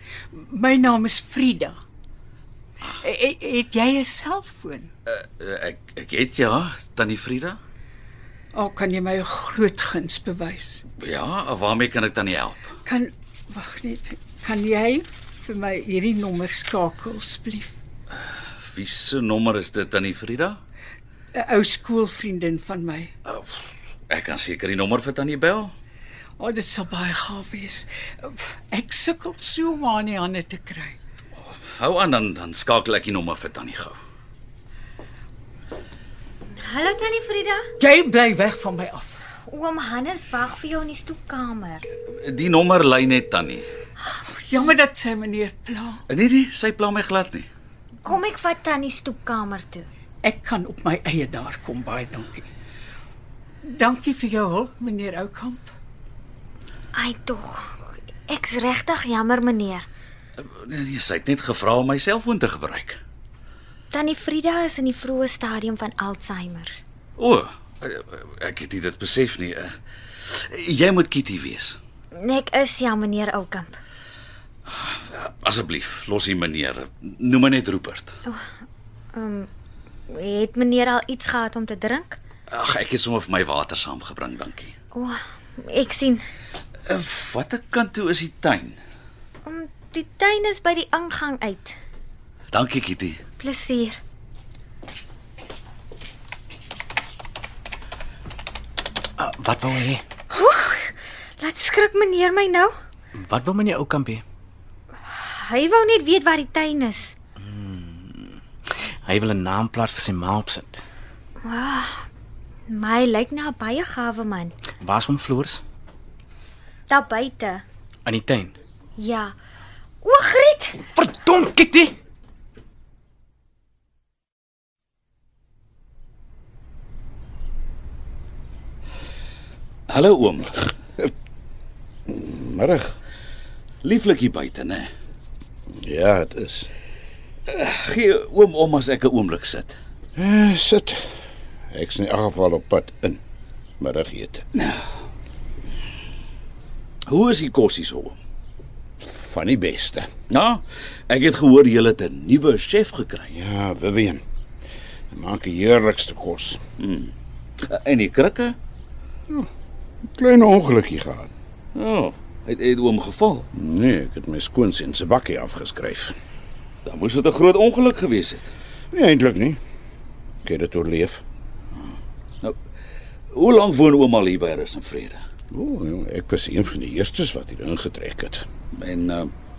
My naam is Frida. E, het jy 'n selfoon? Eh, Ek ek het ja, Tannie Frida. Al kan jy my 'n groot guns bewys. Ja, waarmee kan ek Tannie help? Kan wag net. Kan jy vir my hierdie nommer skakel asseblief? Wie se nommer is dit Tannie Frida? 'n Ou skoolvriendin van my. Ek kan seker die nommer vir Tannie bel. O, oh, dit sal baie gaaf wees. Ek sukkel so om haar in die hande te kry. Hou aan dan dan skakel ek die nommer vir Tannie gou. Hallo Tannie Frida. Jy bly weg van my af. Oom Hannes wag vir jou in die stoepkamer. Die nommer lei net Tannie. Jammer dat sy meneer pla. En hierdie, Eh, nee, sy pla my glad nie. Kom ek vat Tannie stoepkamer toe. Ek kan op my eie daar kom, baie dankie. Dankie vir jou hulp, meneer Oukamp. Ai tog. Ek's regtig jammer meneer. Nee, nee, sy het net gevra om my selfoon te gebruik. Tannie Frida is in die vroeë stadium van Alzheimer. O, Eh, ek het nie dit besef nie. eh. Jy moet Kitty wees. Ek is ja meneer Oukamp. Asseblief, los hier meneer. Noem my net Rupert. Het meneer al iets gehad om te drink? Ag, ek het sommer vir my water saamgebring, dankie. O, ek sien. Eh, Watter kant toe is die tuin? Om die tuin is by die ingang uit. Dankie Kitty. Plesier. Uh, wat wil hy? Laat skrik meneer my nou. Wat wil meneer Oukamp hê? Hy wou net weet waar die tuin is. Hy wil 'n naamplaat vir sy ma opsit. My lyk na 'n baie gawe man. Waar's hom floors? Daar buite. In die tuin. Ja. O, Griet. Verdom, Kitty. Hallo oom. Middag. Lieflik hier buite, né? Ja, dit is. Gee oom om as ek 'n oomblik sit. Uh, sit. Ek's in elk geval op pad in. Middagete. Hoe is die kos hier so oom? Van die beste. Ja, ek het gehoor jy het 'n nuwe chef gekry. Ja, Vivian. Hy Maak die heerlikste kos. Eh, En die krikke? Klein ongelukkie gehad. O, oh, het het oom geval. Nee, ek het my skoonseun se bakkie afgeskryf. Dan moes dit 'n groot ongeluk gewees het. Nee, eintlik nie. Ek het dit oorleef. Hoe lank woon oom al hier by Rus en Vrede? O, jong, ek was een van die eerstes wat hier ingetrek het. En uh,